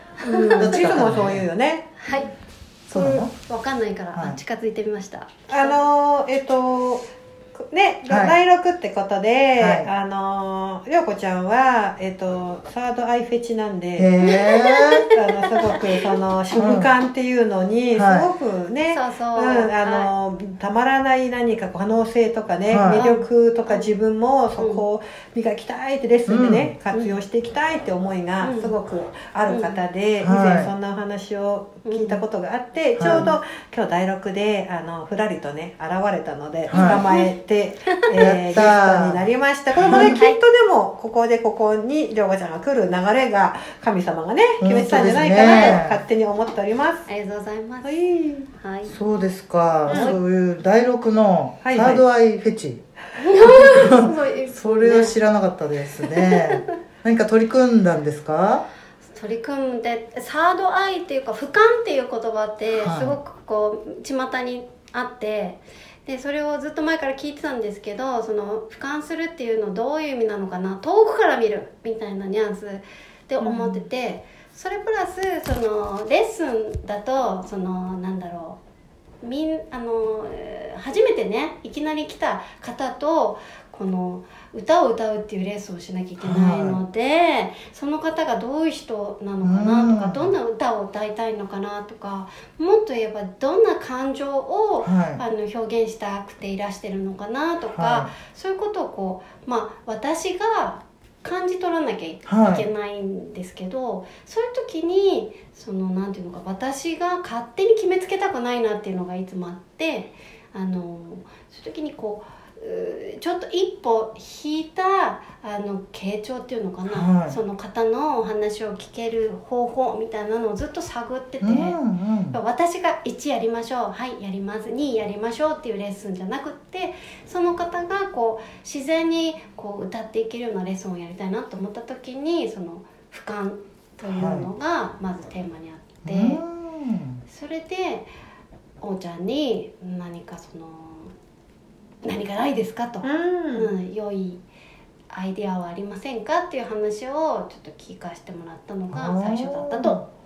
うん、どっちかいつもそう言うよね。はい、そうなの？わかんないから、はい。あ近づいてみました。あのーえっとね、はい。第六ってことで、はい。あのー、りょうこちゃんは、えっと、サードアイフェチなんで、へ あのすごくその食感っていうのにすはい。ごくね、そうそう。うん、あはの、たまらない何か可能性とかね、はい。魅力とか自分もそこを磨きたいってレッスンでね、うん。活用していきたいって思いがうん。すごくある方で、うん。はい。以前そんなお話を聞いたことがあって、ん。ちょうど今日第六であのふらりとね現れたので捕はい。まえて、えーゲストになりました。これもね、きっとでもここでここに涼子ちゃんが来る流れが神様がね決めてたんじゃないかなと勝手に思っております。ありがとうございます。ははい。いそうですか、うんそういう第六のサードアイフェチ、それは知らなかったですね。何か取り組んだんですか？取り組んで、サードアイっていうか、俯瞰っていう言葉ってはい、すごくこう、巷にあって。でそれをずっと前から聞いてたんですけどその俯瞰するっていうのどういう意味なのかな？遠くから見るみたいなニュアンスで思ってて、それプラスそのレッスンだとそのなんだろうみんあの初めてねいきなり来た方とこの歌を歌うっていうレッスンをしなきゃいけないので、その方がどういう人なのかなとか、うん。どんな歌を歌いたいのかなとかもっと言えばどんな感情を、はい。あの表現したくていらしてるのかなとか、はそういうことをこうまあ私が感じ取らなきゃいはいけないんですけど、そういう時にそのなんていうのか私が勝手に決めつけたくないなっていうのがいつもあってあのそういう時にこうちょっと一歩引いたあの傾聴っていうのかな、はい。その方のお話を聞ける方法みたいなのをずっと探ってて。うんうん。私が1やりましょうはいやります2やりましょうっていうレッスンじゃなくってその方がこう自然にこう歌っていけるようなレッスンをやりたいなと思った時にその俯瞰というのがまずテーマにあって、うん。それでおーちゃんに何かその何かないですかと、うん。うん、良いアイデアはありませんかっていう話をちょっと聞かせてもらったのが最初だったと